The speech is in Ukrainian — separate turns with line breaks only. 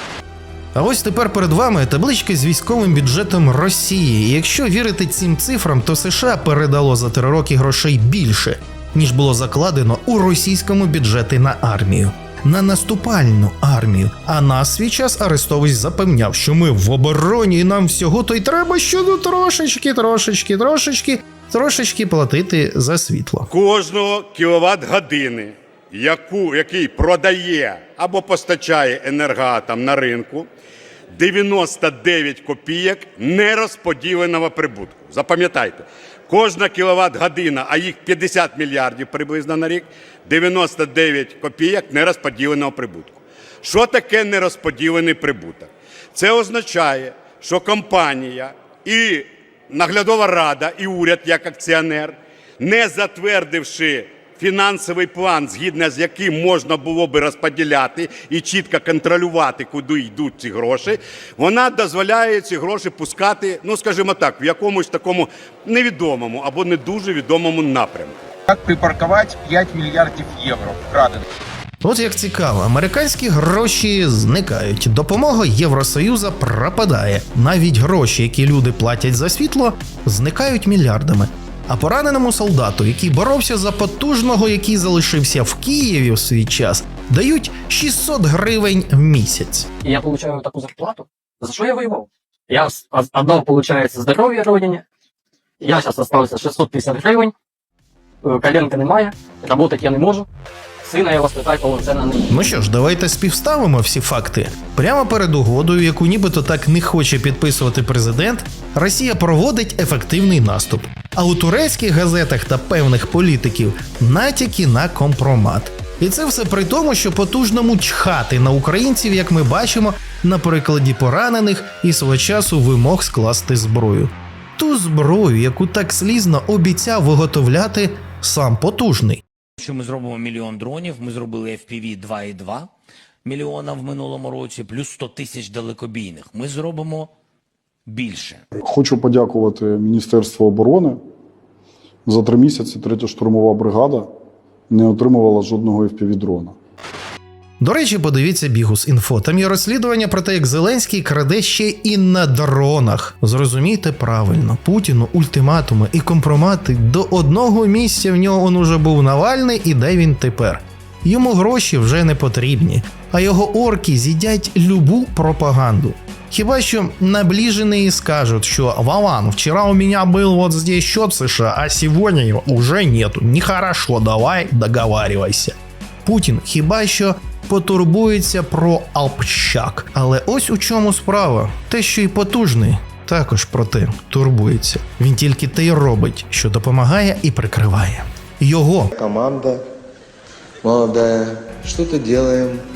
А ось тепер перед вами таблички з військовим бюджетом Росії. І якщо вірити цим цифрам, то США передало за три роки грошей більше, ніж було закладено у російському бюджеті на армію. На наступальну армію. А нас свій час Арестович запевняв, що ми в обороні і нам всього то й треба щодо трошечки, трошечки, трошечки, трошечки платити за світло.
кожного кіловат години, яку, який продає або постачає енергоатом на ринку, 99 копійок нерозподіленого прибутку. Запам'ятайте, кожна кіловат година, а їх 50 мільярдів приблизно на рік, 99 копійок нерозподіленого прибутку. Що таке нерозподілений прибуток? Це означає, що компанія і наглядова рада, і уряд як акціонер, не затвердивши фінансовий план, згідно з яким можна було би розподіляти і чітко контролювати, куди йдуть ці гроші, вона дозволяє ці гроші пускати, ну скажімо так, в якомусь такому невідомому або не дуже відомому напрямку.
Як припаркувати 5 мільярдів євро вкрадених?
От як цікаво, американські гроші зникають, допомога Євросоюза пропадає. Навіть гроші, які люди платять за світло, зникають мільярдами. А пораненому солдату, який боровся за потужного, який залишився в Києві в свій час, дають 600 гривень в місяць.
І я отримую таку зарплату, за що я воював? Я с- виходить, здоров'я родині. я зараз залишився 650 гривень, е, коленки немає, працювати я не можу, сына я воспитать полноценно не
Ну що ж, давайте співставимо всі факти. Прямо перед угодою, яку нібито так не хоче підписувати президент, Росія проводить ефективний наступ. А у турецьких газетах та певних політиків натяки на компромат. І це все при тому, що потужному чхати на українців, як ми бачимо, на прикладі поранених і свого часу вимог скласти зброю. Ту зброю, яку так слізно обіцяв виготовляти сам потужний.
Що ми зробимо мільйон дронів, ми зробили FPV 2,2 мільйона в минулому році, плюс 100 тисяч далекобійних. Ми зробимо більше.
Хочу подякувати Міністерству оборони. За три місяці третя штурмова бригада не отримувала жодного FPV-дрона.
До речі, подивіться Бігус інфо. Там є розслідування про те, як Зеленський краде ще і на дронах. Зрозумійте правильно, Путіну ультиматуми і компромати до одного місця в нього он уже був Навальний, і де він тепер. Йому гроші вже не потрібні, а його орки з'їдять любу пропаганду. Хіба що наближенные скажут, что Вован, вчера у меня был вот здесь счет США, а сегодня его уже нету. Нехорошо, давай договаривайся. Путін хіба що потурбується про Алпщак. Але ось у чому справа. Те, що і потужний, також про те турбується. Він тільки те й робить, що допомагає і прикриває. Його
Команда молода, що то делаем.